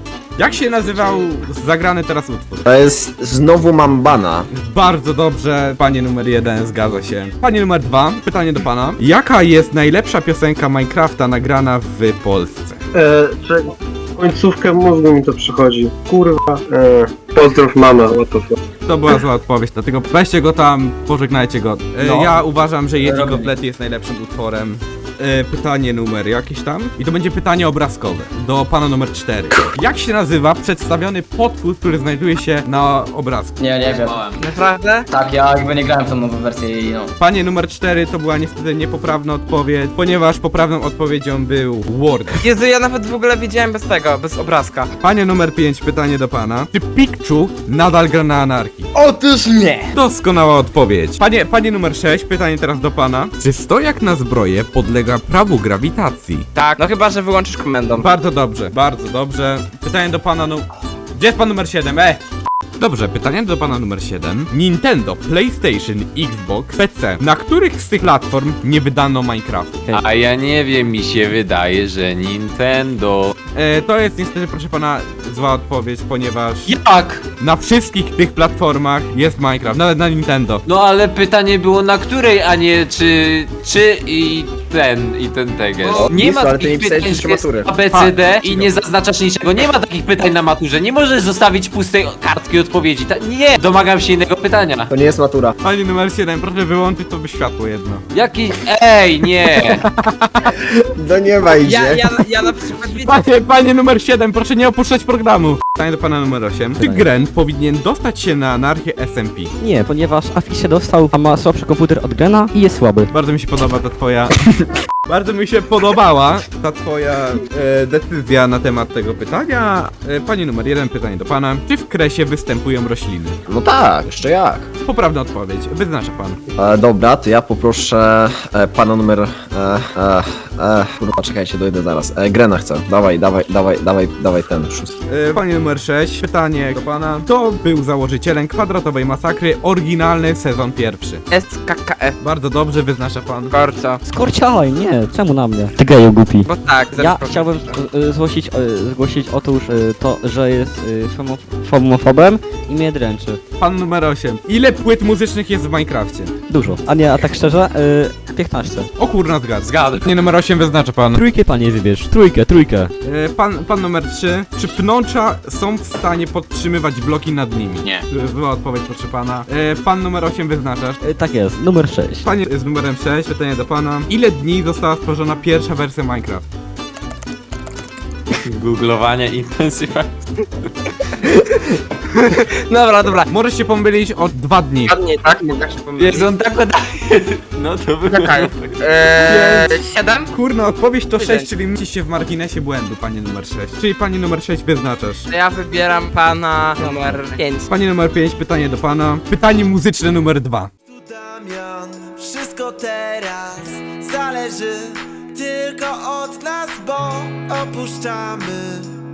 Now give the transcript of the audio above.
Jak się nazywał zagrany teraz utwór? To jest znowu mam bana. Bardzo dobrze, panie numer 1, zgadza się. Panie numer 2, pytanie do pana. Jaka jest najlepsza piosenka Minecrafta nagrana w Polsce? E, że końcówkę mózgu mi to przychodzi. Kurwa. E, pozdrow mama, what the fuck. To była zła odpowiedź, dlatego weźcie go tam, pożegnajcie go. E, No. Ja uważam, że Yeti Robimy. Jest najlepszym utworem. E, pytanie numer jakieś tam. I to będzie pytanie obrazkowe. Do pana numer 4. Jak się nazywa przedstawiony potwór, który znajduje się na obrazku? Nie, nie wiem. Naprawdę? Tak, ja jakby nie grałem w tą nową wersję i no. Panie numer 4 to była niestety niepoprawna odpowiedź, ponieważ poprawną odpowiedzią był Word. Jezu, ja nawet w ogóle wiedziałem bez tego, bez obrazka. Panie numer 5, pytanie do pana. Czy Pikachu nadal gra na anarchii? Otóż nie! Doskonała odpowiedź. Panie, panie numer 6, pytanie teraz do pana. Czy stojak na zbroję podlega prawu grawitacji? Tak, no chyba, że wyłączysz komendą. Bardzo dobrze, bardzo dobrze. Pytanie do pana nu... Gdzie jest pan numer 7? E! Dobrze, pytanie do pana numer 7. Nintendo, PlayStation, Xbox, PC. Na których z tych platform nie wydano Minecraft? A ja nie wiem, mi się wydaje, że Nintendo. E, to jest niestety, proszę pana, zła odpowiedź, ponieważ Jak? na wszystkich tych platformach jest Minecraft, nawet na Nintendo. No ale pytanie było na której, a nie czy, czy i ten, i ten teges. Nie Listo, ma ale ty nie takich pisałeś pytań, jeszcze że jest matury. A, B, C, D i nie zaznaczasz niczego. Nie ma takich pytań na maturze. Nie możesz zostawić pustej kartki odpowiedzi. Ta, nie, domagam się innego pytania. To nie jest matura. Panie numer 7, proszę wyłączyć to by światło jedno. Jaki... Ej, nie! Do nieba idzie. Ja, ja, ja na przykład widzę. Panie, panie numer 7, proszę nie opuszczać programu. Pytanie do pana numer 8. Czy Gren powinien dostać się na anarchię SMP? Nie, ponieważ Afix się dostał, a ma słabszy komputer od Gena i jest słaby. Bardzo mi się podoba ta twoja... Bardzo mi się podobała ta twoja e, decyzja na temat tego pytania. E, panie numer 1, pytanie do pana. Czy w kresie występują rośliny? No tak, jeszcze jak. Poprawna odpowiedź. Wyznacza pan. E, dobra, to ja poproszę e, pana numer. E, e, e, kurwa, czekajcie, dojdę zaraz. E, Grena chcę. Dawaj, dawaj, dawaj, dawaj, dawaj ten szósty. E, Panie numer 6, pytanie do pana. Kto był założycielem kwadratowej masakry, oryginalny sezon pierwszy? SKKF. Bardzo dobrze, wyznacza pan. Korco. Skorciałaj, nie, czemu na mnie? Ty geju głupi. Bo tak, Ja zaraz chciałbym y, zgłosić, y, zgłosić otóż y, to, że jest y, homo- homofobem i mnie dręczy. Pan numer 8. Ile płyt muzycznych jest w Minecrafcie? Dużo. A nie, a tak szczerze, y, 15. O kurna, zgadza. Zgadłem. Panie numer 8 wyznacza pan. Trójkę panie wybierz, trójkę, trójkę. E, Pan, pan numer 3. Czy pnącza są w stanie podtrzymywać bloki nad nimi? Nie. E, Była odpowiedź, proszę pana. E, Pan numer 8 wyznaczasz. Y, tak jest, numer 6. Panie z numerem 6, pytanie do pana. Ile dni została stworzona pierwsza wersja Minecraft? Googlowanie intensywne. Dobra, dobra. Możesz się pomylić o dwa dni. Ładnie, tak? Mogę się pomylić. Jezu, on tak oddaje. No to by Czekaj. Eee, 7? Kurna, odpowiedź to Tydzień. 6, czyli mieści się w marginesie błędu, panie numer 6. Czyli panie numer 6 wyznaczasz. To ja wybieram pana numer 5. Panie numer 5, pytanie do pana. Pytanie muzyczne numer 2. Damian, wszystko teraz zależy tylko od nas, bo opuszczamy